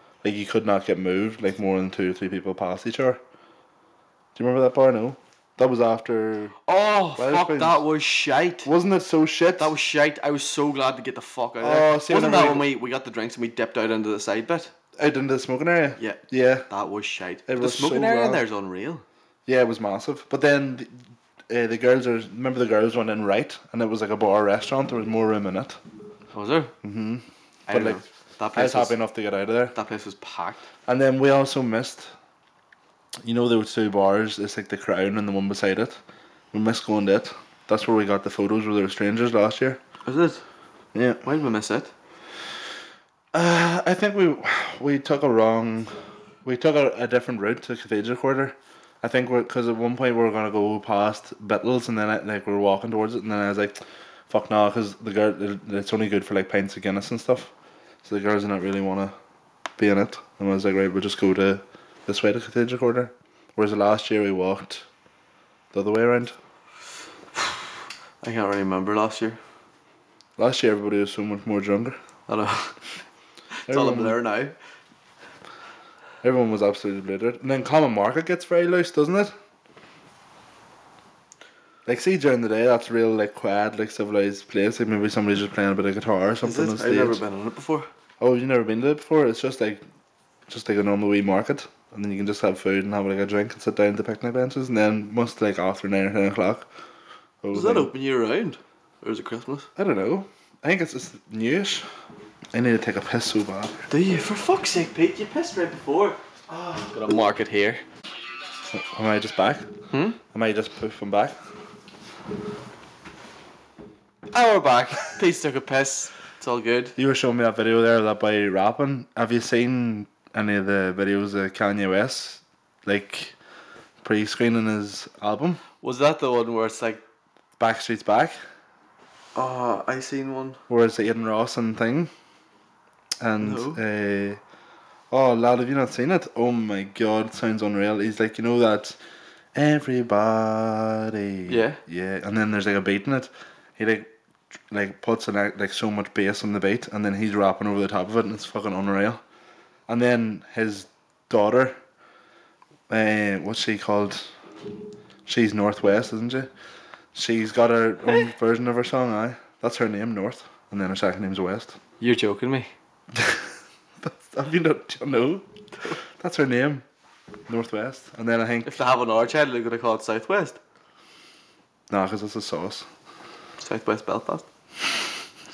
Like you could not get moved, like more than two or three people past each other. Do you remember that bar? No. That was after Oh, Well, fuck, it's- that was shite. wasn't it so shit? That was shite. I was so glad to get the fuck out of Oh, there. see, Wasn't whenever that we- when we, we got the drinks and we dipped out into the side bit? out into the smoking area. Yeah. Yeah. That was shite. the was smoking so area in bad. there is unreal. Yeah, it was massive. But then the, uh, the girls are remember the girls went in right, and it was like a bar restaurant. There was more room in it. Was there? Mm-hmm. But, I don't like, know. That I was place was, happy enough to get out of there. that place was packed. And then we also missed. You know, there were two bars. It's like the Crown and the one beside it. We missed going to it. That's where we got the photos with our strangers last year. Was it? Yeah, Why did we miss it? I I think we we took a wrong, we took a, a different route to Cathedral Quarter. I think we're because at one point we were gonna go past Bittles and then I, like we were walking towards it and then I was like, "Fuck no," because the girl it- it's only good for like pints of Guinness and stuff. So the girls didn't really want to be in it. And I was like, right, we'll just go to this way to Contagion Corner. Whereas the last year we walked the other way around. I can't really remember last year. Last year everybody was so much more drunker. I don't know. It's all a blur now. Everyone was absolutely blittered. And then Common Market gets very loose, doesn't it? Like, see, during the day, that's real, like, quiet, like, civilized place. Like, maybe somebody's just playing a bit of guitar or Is something on it? stage. I've never been on it before. Oh, you've never been to it before? It's just like, just like a normal wee market. And then you can just have food and have, like, a drink and sit down at the picnic benches. And then, once, like, after 9 or 10 o'clock. oh, Does that then- open year round? Or is it Christmas? I don't know. I think it's just newish. I need to take a piss so bad. Do you? For fuck's sake, Pete, you pissed right before. Got a market here. Am I just back? Hmm? Am I just poof, I'm back? Oh, we're back. Pete's took a piss. It's all good. You were showing me that video there of that by rapping. Have you seen any of the videos of Kanye West, like pre-screening his album Was that the one where it's like, Backstreet's Back, oh, I seen one. where it's Aiden Ross and thing, and uh, oh lad, have you not seen it? Oh my god, it sounds unreal. He's like, you know that everybody. Yeah. Yeah, and then there's like a beat in it. He like tr- like puts an act- like so much bass on the beat, and then he's rapping over the top of it, and it's fucking unreal. And then his daughter, uh, what's she called? She's Northwest, isn't she? She's got her own version of her song. Aye, that's her name, North, and then her second name's West. You're joking me. That's, have you not? You know, that's her name, Northwest. And then I think If they have an child, they're going to call it Southwest. nah, because that's a sauce. Southwest Belfast.